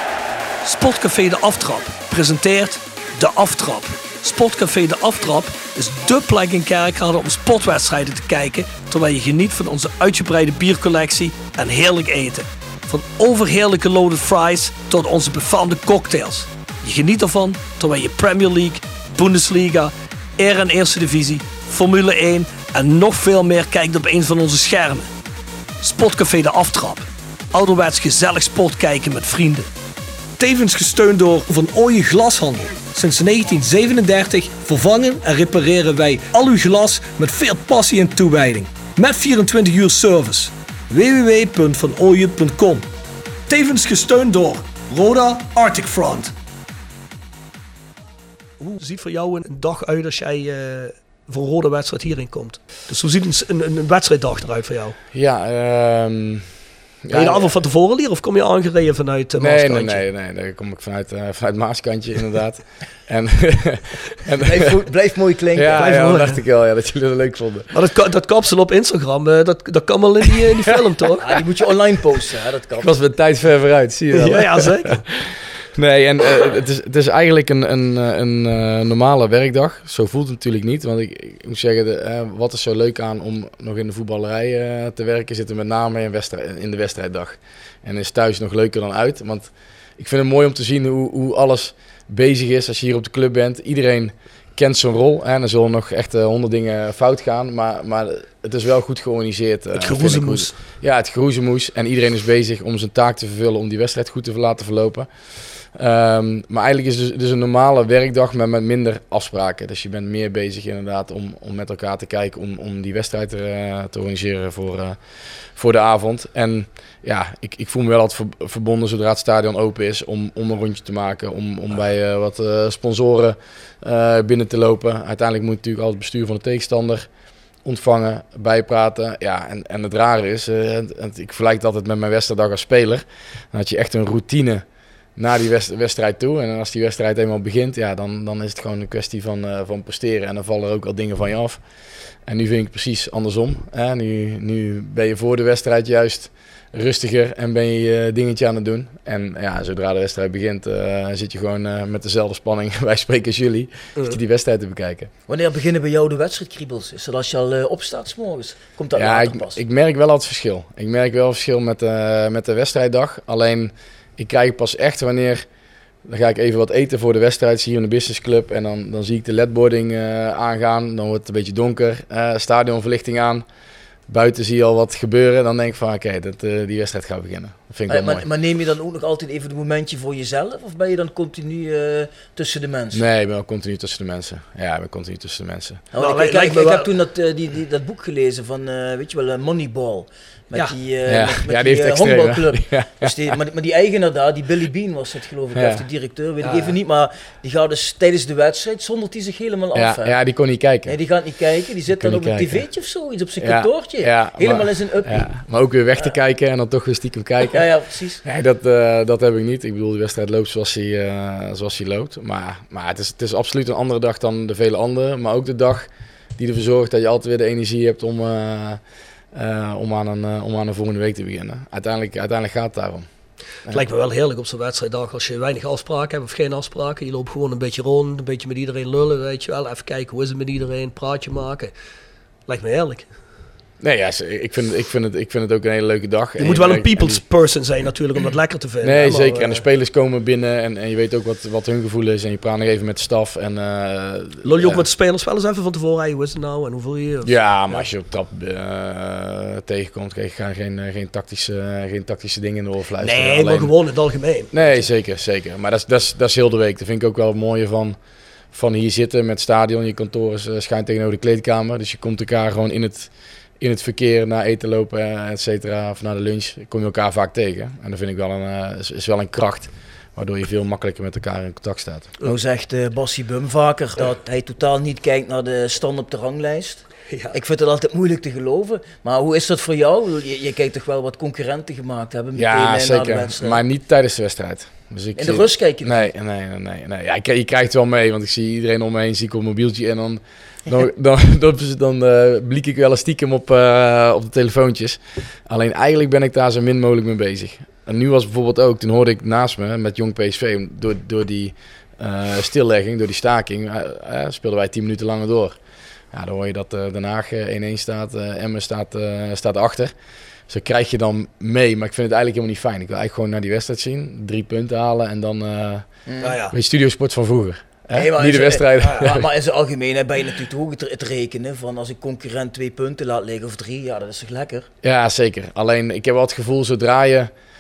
Sportcafé De Aftrap presenteert De Aftrap. Sportcafé De Aftrap is dé plek in Kerkrade om sportwedstrijden te kijken... terwijl je geniet van onze uitgebreide biercollectie en heerlijk eten. Van overheerlijke loaded fries tot onze befaamde cocktails. Je geniet ervan terwijl je Premier League, Bundesliga, Eer en Eerste Divisie, Formule 1 en nog veel meer kijkt op een van onze schermen. Sportcafé De Aftrap. Ouderwets gezellig sport kijken met vrienden. Tevens gesteund door Van Ooyen Glashandel. Sinds 1937 vervangen en repareren wij al uw glas met veel passie en toewijding. Met 24 uur service. www.vanooyen.com Tevens gesteund door Roda Arctic Front. Hoe ziet voor jou een dag uit als jij uh, voor een rode wedstrijd hierin komt? Dus hoe ziet een, een, een wedstrijddag eruit voor jou? Ja, um, ben je de avond van tevoren leren of kom je aangereden vanuit uh, nee, nee, nee, nee, daar kom ik vanuit, uh, vanuit Maaskantje inderdaad. en, en blijf, blijf, mooi klinken. Ja, blijf ja dat dacht ik wel, ja, dat jullie dat leuk vonden. Maar dat, dat kapsel op Instagram, uh, dat, dat kan wel in die, in die film, toch? Ja, die moet je online posten, hè, dat kapsel. Ik was met tijd ver vooruit, zie je wel. ja, ja, zeker. Nee, en uh, het, is, het is eigenlijk een, een, een uh, normale werkdag. Zo voelt het natuurlijk niet. Want ik, ik moet zeggen, de, uh, wat is zo leuk aan om nog in de voetballerij te werken, zit er met name in, in de wedstrijddag. En is thuis nog leuker dan uit. Want ik vind het mooi om te zien hoe, hoe alles bezig is als je hier op de club bent. Iedereen kent zijn rol. En er zullen nog echt honderd dingen fout gaan. Maar, maar het is wel goed georganiseerd. het geroezemoes. Ja, het geroezemoes. En iedereen is bezig om zijn taak te vervullen om die wedstrijd goed te laten verlopen. Um, maar eigenlijk is het dus, dus een normale werkdag met, met minder afspraken. Dus je bent meer bezig inderdaad om, om met elkaar te kijken, om, om die wedstrijd te, uh, te organiseren voor, uh, voor de avond. En ja, ik, ik voel me wel altijd verbonden zodra het stadion open is om, om een rondje te maken, om, om bij uh, wat sponsoren binnen te lopen. Uiteindelijk moet natuurlijk al het bestuur van de tegenstander ontvangen, bijpraten. Ja, en, en het rare is, ik vergelijk het altijd met mijn wedstrijddag als speler. Dan had je echt een routine naar die wedstrijd toe. En als die wedstrijd eenmaal begint, ja, dan, dan is het gewoon een kwestie van, uh, van presteren. En dan vallen er ook al dingen van je af. En nu vind ik het precies andersom. Hè? Nu, nu ben je voor de wedstrijd juist rustiger en ben je je dingetje aan het doen. En ja, zodra de wedstrijd begint, uh, zit je gewoon uh, met dezelfde spanning, wij spreken als jullie, zit je die wedstrijd te bekijken. Wanneer beginnen bij jou de wedstrijdkriebels? Is dat als je al uh, opstaat s morgens? Komt dat ja, ik, pas? ik merk wel het verschil. Ik merk wel het verschil met, met de wedstrijddag. Alleen ik krijg pas echt wanneer. Dan ga ik even wat eten voor de wedstrijd hier in de businessclub. En dan, dan zie ik de ledboarding uh, aangaan. Dan wordt het een beetje donker. Uh, stadionverlichting aan. Buiten zie je al wat gebeuren. Dan denk ik van oké, okay, uh, die wedstrijd gaat beginnen. Dat vind ik maar, wel maar, mooi. maar, neem je dan ook nog altijd even een momentje voor jezelf? Of ben je dan continu tussen de mensen? Nee, ik ben wel continu tussen de mensen. Ja, ik ben continu tussen de mensen. Nou, nou, ik, ik, ik, ik heb toen dat, die, die, dat boek gelezen van, weet je wel, Moneyball. Met ja. die, uh, ja. met, met ja, die, die uh, honkbalclub. ja. Dus die, maar, maar, die eigenaar daar, die Billy Bean was het geloof ik, of de directeur, weet ik even niet. Maar die gaat dus tijdens de wedstrijd, zondert hij zich helemaal af. Ja, ja, die kon niet kijken. Nee, die gaat niet kijken. Die zit dan op een tv'tje of zo, iets op zijn kantoortje. helemaal maar, in zijn uppie. maar ook weer weg te kijken en dan toch weer stiekem kijken. Ja, ja, precies. Nee, dat, uh, dat heb ik niet. Ik bedoel, de wedstrijd loopt zoals hij, zoals hij loopt. Maar, maar het, is, het is absoluut een andere dag dan de vele andere. Maar ook de dag die ervoor zorgt dat je altijd weer de energie hebt om... Uh, om, aan een, uh, om aan een volgende week te beginnen. Uiteindelijk, uiteindelijk gaat het daarom. Het lijkt me wel heerlijk op zo'n wedstrijddag als je weinig afspraken hebt of geen afspraken. Je loopt gewoon een beetje rond, een beetje met iedereen lullen, weet je wel. Even kijken hoe is het met iedereen, praatje maken. Lijkt me heerlijk. Nee, ja, ik vind, ik, vind het, ik vind het ook een hele leuke dag. Je en moet wel een people's die... person zijn natuurlijk om dat lekker te vinden. Nee, hè, zeker. En de spelers komen binnen en, en je weet ook wat, wat hun gevoel is. En je praat nog even met de staf. En, uh, Lul je ook met de spelers wel eens even van tevoren? Hey, hoe is het nou en hoe voel je je? Ja, maar als je op trap uh, tegenkomt, krijg je geen, geen, tactische, geen tactische dingen in de oorfluisteren. Nee, Alleen... maar gewoon in het algemeen. Nee, zeker, zeker. Maar dat is, dat, is, dat is heel de week. Dat vind ik ook wel het mooie van van hier zitten met stadion. Je kantoor is, schijnt tegenover de kleedkamer. Dus je komt elkaar gewoon in het, in het verkeer naar eten lopen, et cetera, of naar de lunch. Kom je elkaar vaak tegen. En dat vind ik wel een, uh, is, is wel een kracht. Waardoor je veel makkelijker met elkaar in contact staat. Nou zegt uh, Bassie Bum vaker dat hij totaal niet kijkt naar de stand op de ranglijst. Ja. Ik vind het altijd moeilijk te geloven. Maar hoe is dat voor jou? Je, je kijkt toch wel wat concurrenten gemaakt hebben meteen ja, na zeker. de wedstrijd. Maar niet tijdens de wedstrijd. Dus ik in de rust kijk je Nee, nee, nee. nee, nee. Ja, je, je krijgt wel mee, want ik zie iedereen om me heen, zie ik op mobieltje en dan, dan, dan, dan, dan uh, blik ik wel eens stiekem op, uh, op de telefoontjes. Alleen eigenlijk ben ik daar zo min mogelijk mee bezig. En nu was bijvoorbeeld ook, toen hoorde ik naast me met Jong PSV, door, door die uh, stillegging, door die staking, speelden wij 10 minuten langer door. Ja, dan hoor je dat Den Haag 1-1 staat, Emmen staat, staat achter. Dus dat krijg je dan mee, maar ik vind het eigenlijk helemaal niet fijn. Ik wil eigenlijk gewoon naar die wedstrijd zien, drie punten halen en dan uh, ja, ja. weet studiosport van vroeger. Hè? Nee, maar Niet de wedstrijden. Maar, maar in zijn algemeenheid ben je natuurlijk ook het, het rekenen van als een concurrent twee punten laat liggen of drie, ja, dat is toch lekker? Ja, zeker. Alleen ik heb wel het gevoel, zodra je.